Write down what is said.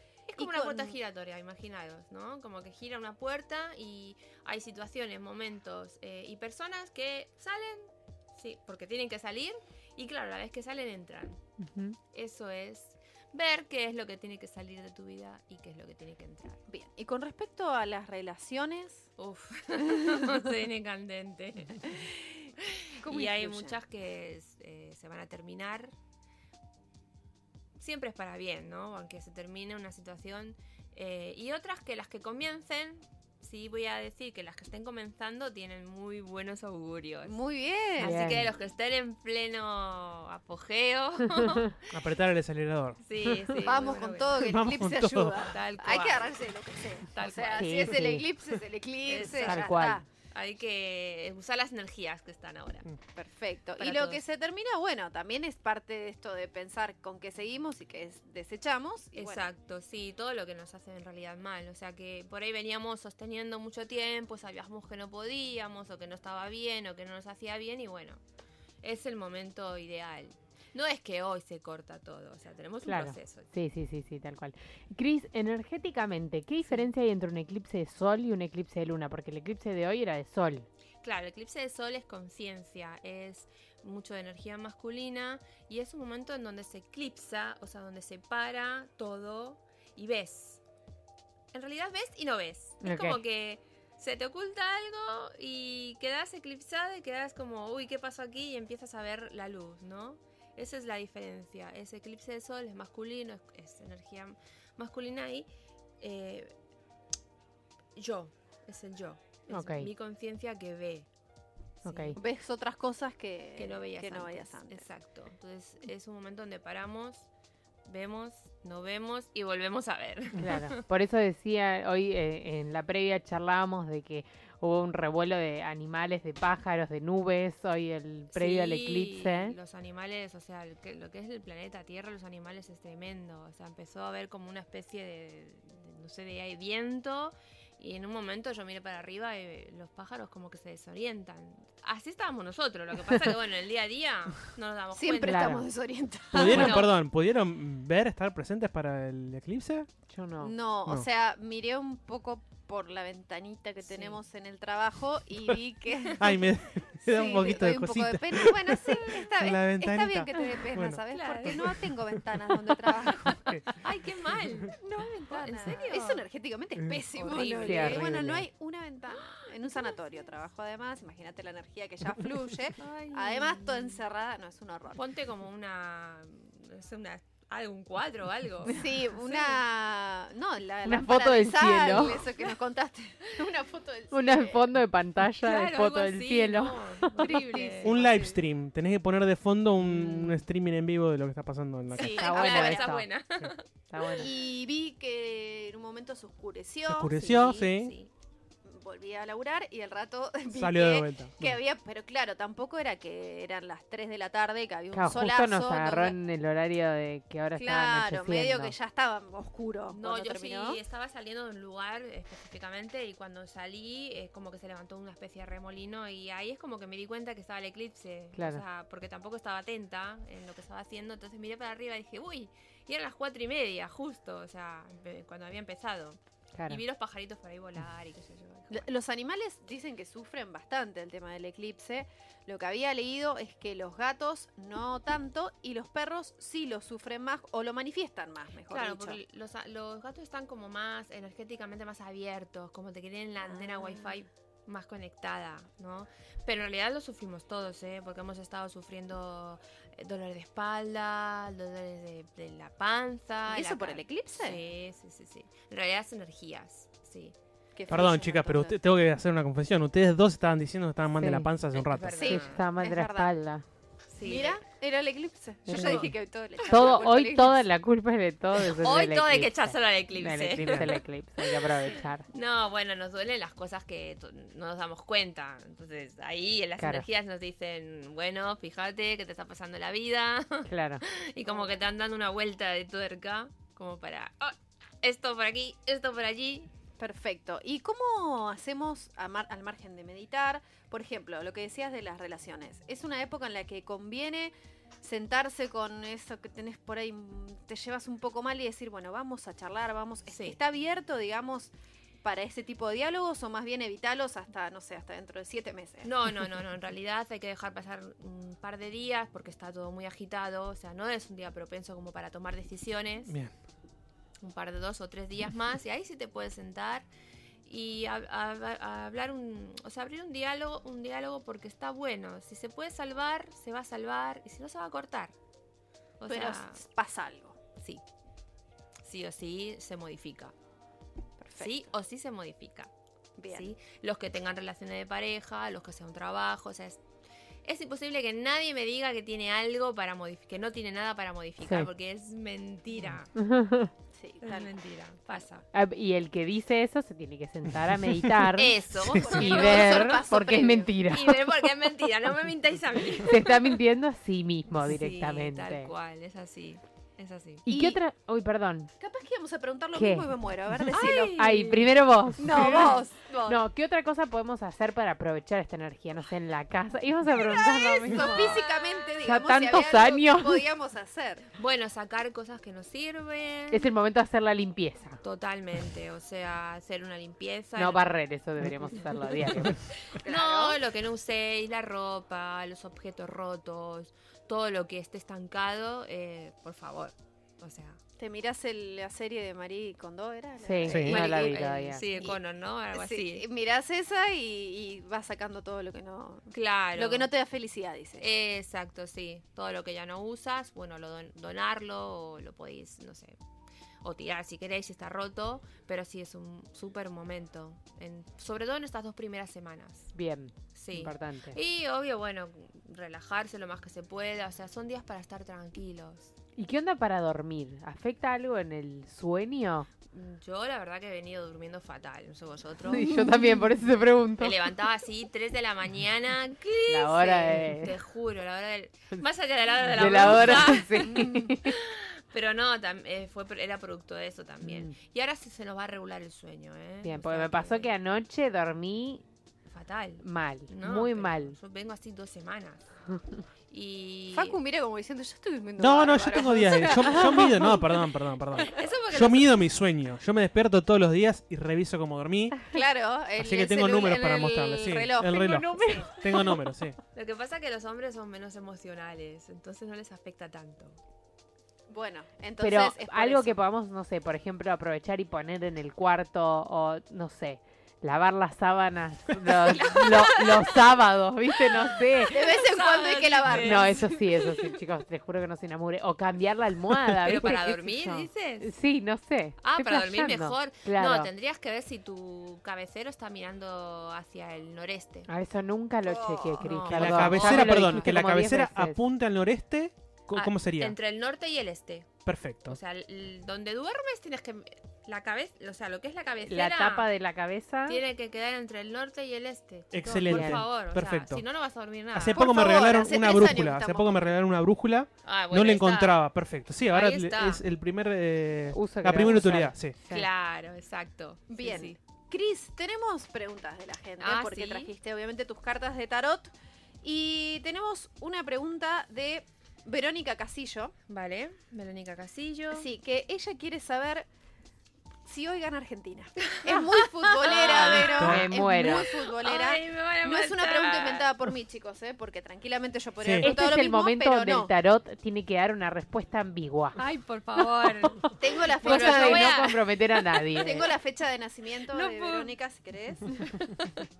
Es como Y una puerta con- giratoria, imaginaros, ¿no? Como que gira una puerta y hay situaciones, momentos eh, y personas que salen, sí, porque tienen que salir y claro, a la vez que salen entran. Eso es ver qué es lo que tiene que salir de tu vida y qué es lo que tiene que entrar. Bien, y con respecto a las relaciones, Uf, se viene candente. ¿Cómo y hay influye? muchas que eh, se van a terminar. Siempre es para bien, ¿no? Aunque se termine una situación. eh, y otras que las que comiencen, sí voy a decir que las que estén comenzando tienen muy buenos augurios. muy bien. Así que Bien. los que estén en pleno apogeo, Apretar el acelerador. sí, sí. muy Vamos bueno, bueno. con todo, que el Vamos eclipse con todo. ayuda. Tal Hay cual. que agarrarse de lo que sea. Tal o sea, cual. si Sí, es el sí. eclipse, es el eclipse. Tal ya cual. está. Hay que usar las energías que están ahora. Perfecto. Para y lo todos. que se termina, bueno, también es parte de esto de pensar con qué seguimos y qué es- desechamos. y bueno, Exacto, sí, todo lo que nos hace en realidad mal. O sea que por ahí veníamos sosteniendo mucho tiempo, sabíamos que no podíamos, o que no estaba bien, o que no nos hacía bien, y bueno, es el momento ideal. No es que hoy se corta todo, o sea, tenemos Claro. un proceso. Sí, sí, sí, sí, tal cual. Cris, energéticamente, ¿qué diferencia hay entre un eclipse de sol y un eclipse de luna? Porque el eclipse de hoy era de sol. Claro, el eclipse de sol es conciencia, es mucho de energía masculina y es un momento en donde se eclipsa, o sea, donde se para todo y ves. En realidad ves y no ves. Es Ok. como que se te oculta algo y quedas eclipsada y quedas como, uy, ¿qué pasó aquí? Y empiezas a ver la luz, ¿no? Esa es la diferencia. Ese eclipse de sol es masculino, es, es energía masculina y eh, yo, es el yo. Es Ok. mi conciencia que ve. Ok. Ves otras cosas que, Que no veías, que no antes. veías antes. Exacto. Entonces es un momento donde paramos, vemos, no vemos y volvemos a ver. Claro. Por eso decía, hoy eh, en la previa charlábamos de que hubo un revuelo de animales, de pájaros, de nubes, hoy el previo al Sí, eclipse. Los animales, o sea, el que- lo que es el planeta Tierra, los animales es tremendo. O sea, empezó a haber como una especie de, de- no sé, de ahí viento. Y en un momento yo miré para arriba y eh, los pájaros como que se desorientan. Así estábamos nosotros. Lo que pasa que, bueno, en el día a día no nos damos Siempre cuenta. estamos desorientados. ¿Pudieron, Bueno. perdón, ¿pudieron ver, estar presentes para el eclipse? Yo no. No, o No. sea, miré un poco por la ventanita que tenemos en el trabajo y vi que... Ay, me, me da un Sí, poquito doy de un poco cosita. de pena. Bueno, sí, está, La bien- está bien ventanita. que te dé pena, Bueno. ¿sabes? Claro. Porque no tengo ventanas donde trabajo. Ay, qué mal. No hay ventanas. ¿En serio? Eso energéticamente es pésimo. Horrible. Lore. Sí, horrible. Bueno, no hay una ventana. En un sanatorio trabajo además, imagínate la energía que ya fluye. Ay. Además, toda encerrada, no, es un horror. Ponte como una. No sé, una. Algún cuadro o algo. Sí, una... No, la, la Una lámpara foto de del sal, cielo. Eso que nos contaste. Una foto del cielo. Una fondo de pantalla de Claro, foto algo del así, cielo. Horrible. Un live stream. Tenés que poner de fondo un, un streaming en vivo de lo que está pasando en la calle. Sí, Está claro, bueno está eso. buena. Está bueno. Y vi que en un momento se oscureció. Se oscureció, sí. Volví a laburar y al rato vi Salió de eh. que- vuelta. Que había, pero claro, tampoco era que eran las 3 de la tarde, que había un Claro, solazo. justo nos agarró no- en el horario de que ahora está claro, medio anocheciendo. que ya estaba oscuro. No, cuando yo terminó. sí estaba saliendo de un lugar específicamente y cuando salí es como que se levantó una especie de remolino y ahí es como que me di cuenta que estaba el eclipse. Claro. O sea, porque tampoco estaba atenta en lo que estaba haciendo. Entonces miré para arriba y dije, uy, y eran las cuatro y media, justo, o sea, empe- cuando había empezado. Claro. Y vi los pajaritos por ahí volar y qué sé yo. Dije, L- Los animales dicen que sufren bastante el tema del eclipse. Lo que había leído es que los gatos no tanto y los perros sí lo sufren más o lo manifiestan más, mejor Claro, dicho. porque los, los gatos están como más energéticamente más abiertos, como te quieren la Ah. antena wifi más conectada, ¿no? Pero en realidad lo sufrimos todos, ¿eh? Porque hemos estado sufriendo eh, dolor de espalda, dolores de, de la panza. ¿Y la eso por ca- el eclipse? Sí, sí, sí, sí. En realidad es energías, sí. Que Perdón, fluyen, chicas, pero entonces. usted- tengo que hacer una confesión. Ustedes dos estaban diciendo que estaban mal de la Sí. panza hace un rato. Sí, yo estaba mal es de la verdad. espalda. Sí. Mira, era el eclipse. Yo Es ya verdad. dije que todo le echaba la Todo, culpa al hoy eclipse. toda la culpa es de todo. es del Hoy todo hay que eclipse. echárselo al eclipse. Del eclipse, el eclipse, hay que aprovechar. No, bueno, nos duelen las cosas que to- no nos damos cuenta. Entonces, ahí en las Claro. energías nos dicen, bueno, fíjate que te está pasando la vida. Claro. y como que te han dando una vuelta de tuerca, como para, "Ah, esto por aquí, esto por allí. Perfecto. ¿Y cómo hacemos a mar- al margen de meditar? Por ejemplo, lo que decías de las relaciones. Es una época en la que conviene sentarse con eso que tenés por ahí, mm, te llevas un poco mal y decir, bueno, vamos a charlar, vamos. Es- Sí. ¿Está abierto, digamos, para ese tipo de diálogos o más bien evitarlos hasta, no sé, hasta dentro de siete meses? No, no, no, no. En realidad hay que dejar pasar un par de días porque está todo muy agitado. O sea, no es un día propenso como para tomar decisiones. Bien. un par de dos o tres días más y ahí sí te puedes sentar y hab- hab- a hablar un, o sea, abrir un diálogo, un diálogo porque está bueno. Si se puede salvar, se va a salvar y si no se va a cortar. O Pero sea, s- pasa algo. sí. Sí o sí se modifica. Perfecto. Sí o sí se modifica. Bien. ¿sí? Los que tengan relaciones de pareja, los que sea un trabajo, o sea, es, Es imposible que nadie me diga que tiene algo para modificar, que no tiene nada para modificar, Sí. porque es mentira. Mm. Sí, es mentira. Pasa. Ah, Y el que dice eso se tiene que sentar a meditar Eh, Eso, vos ponés y el ver paso porque es previo. mentira. Y ver porque es mentira, no me mintáis a mí. Se está mintiendo a sí mismo Sí, directamente. tal cual, es así. Es así. ¿Y, qué otra? Uy, perdón. Capaz que íbamos a preguntar lo ¿Qué? mismo y me muero. A ver, decilo. Ay, primero vos. No, vos, vos. No, ¿qué otra cosa podemos hacer para aprovechar esta energía? No sé, en la casa. Íbamos a preguntar lo Eso, mismo. físicamente, Ya digamos, si había tantos algo que años. podíamos hacer. Bueno, sacar cosas que no sirven. Es el momento de hacer la limpieza. Totalmente, o sea, hacer una limpieza. No barrer, eso deberíamos hacerlo a diario. No, lo que no uséis, la ropa, los objetos rotos, todo lo que esté estancado, eh, por favor. O sea, ¿Te mirás el- la serie de Marie Kondo, era? Sí, Sí. no la vi todavía. eh, sí, de Conan, ¿no? Algo Sí, así. mirás esa y, y vas sacando todo lo que no... Claro. Lo que no te da felicidad, dice. Exacto, sí. Todo lo que ya no usas, bueno, lo don- donarlo o lo podéis, no sé, o tirar si queréis, si está roto, pero sí es un súper momento, en- sobre todo en estas dos primeras semanas. Bien. Sí. Importante. Y obvio, bueno, relajarse lo más que se pueda, o sea, son días para estar tranquilos. ¿Y qué onda para dormir? ¿Afecta algo en el sueño? Yo la verdad que he venido durmiendo fatal, no sé vosotros. Sí, yo también, por eso te pregunto. Me levantaba así, 3 de la mañana. ¿Qué La hora sé? de- Te juro, la hora del. Más allá de la hora de la, De la hora, bruja. sí. Pero no, tam- eh, fue, era producto de eso también. Mm. Y ahora sí se nos va a regular el sueño, ¿eh? Bien, O porque sea, me pasó que anoche dormí Fatal. mal, No, muy pero mal. Yo vengo así dos semanas. Y. Facu mira como diciendo, yo estoy durmiendo No, no, yo bárbaro". tengo días. de- Yo, yo mido, no, perdón, perdón, perdón. porque Yo mido mi sueño. Yo me despierto todos los días y reviso cómo dormí. Claro. el- Así que el tengo celula- números el- para el mostrarles. Sí, reloj. el reloj. números. Sí, Tengo números, sí. Lo que pasa es que los hombres son menos emocionales, entonces no les afecta tanto. Bueno, entonces... Pero es por algo eso. que podamos, no sé, por ejemplo, aprovechar y poner en el cuarto o, no sé, lavar las sábanas los, lo- los sábados, ¿viste? No sé. De vez en cuando hay que lavarlas. No, eso sí, eso sí, chicos, te juro que no se enamore. O cambiar la almohada. ¿viste? Pero para ¿Qué sé dormir, yo? dices. Sí, no sé. Ah, Estoy para dormir flasheando. mejor. Claro. No, tendrías que ver si tu cabecero está mirando hacia el Ah, noreste. A eso nunca lo chequeé, Cris. Oh, no. Que la perdón. Ya cabecera, me lo perdón, dijiste que la como diez cabecera veces. apunte al noreste. co- Ah, ¿Cómo sería? Entre el norte y el este. Perfecto. O sea, el- el- donde duermes tienes que la cabeza, o sea, lo que es la cabecera. La tapa de la cabeza. Tiene que quedar entre el norte y el este. chicos, Excelente. Por favor, o Perfecto. sea, si no no vas a dormir nada. Hace poco me regalaron una brújula. Hace poco me regalaron una brújula. Ah, bueno, no la ahí está. encontraba. Perfecto. Sí, ahora Ahí le- está. es el primer. eh, Uso que la le primera vamos a utilidad, usar. sí. Claro, exacto. Sí, Bien. sí. Cris, tenemos preguntas de la gente, Ah, porque ¿sí? trajiste obviamente tus cartas de tarot. Y tenemos una pregunta de Verónica Casillo. Vale, Verónica Casillo. Sí, que ella quiere saber si hoy gana Argentina. Es muy Ah, futbolera, Vero. Me es muero. muy futbolera. Ay, me van a no es una matar. pregunta inventada por mí, chicos, ¿eh? porque tranquilamente yo podría Sí. haber Este preguntado es lo el mismo, momento pero donde no. Ah, el tarot tiene que dar una respuesta ambigua. Ay, por favor. Tengo la Cosa fecha de de no comprometer a nadie. Tengo la fecha de nacimiento No de puedo. Verónica, si querés.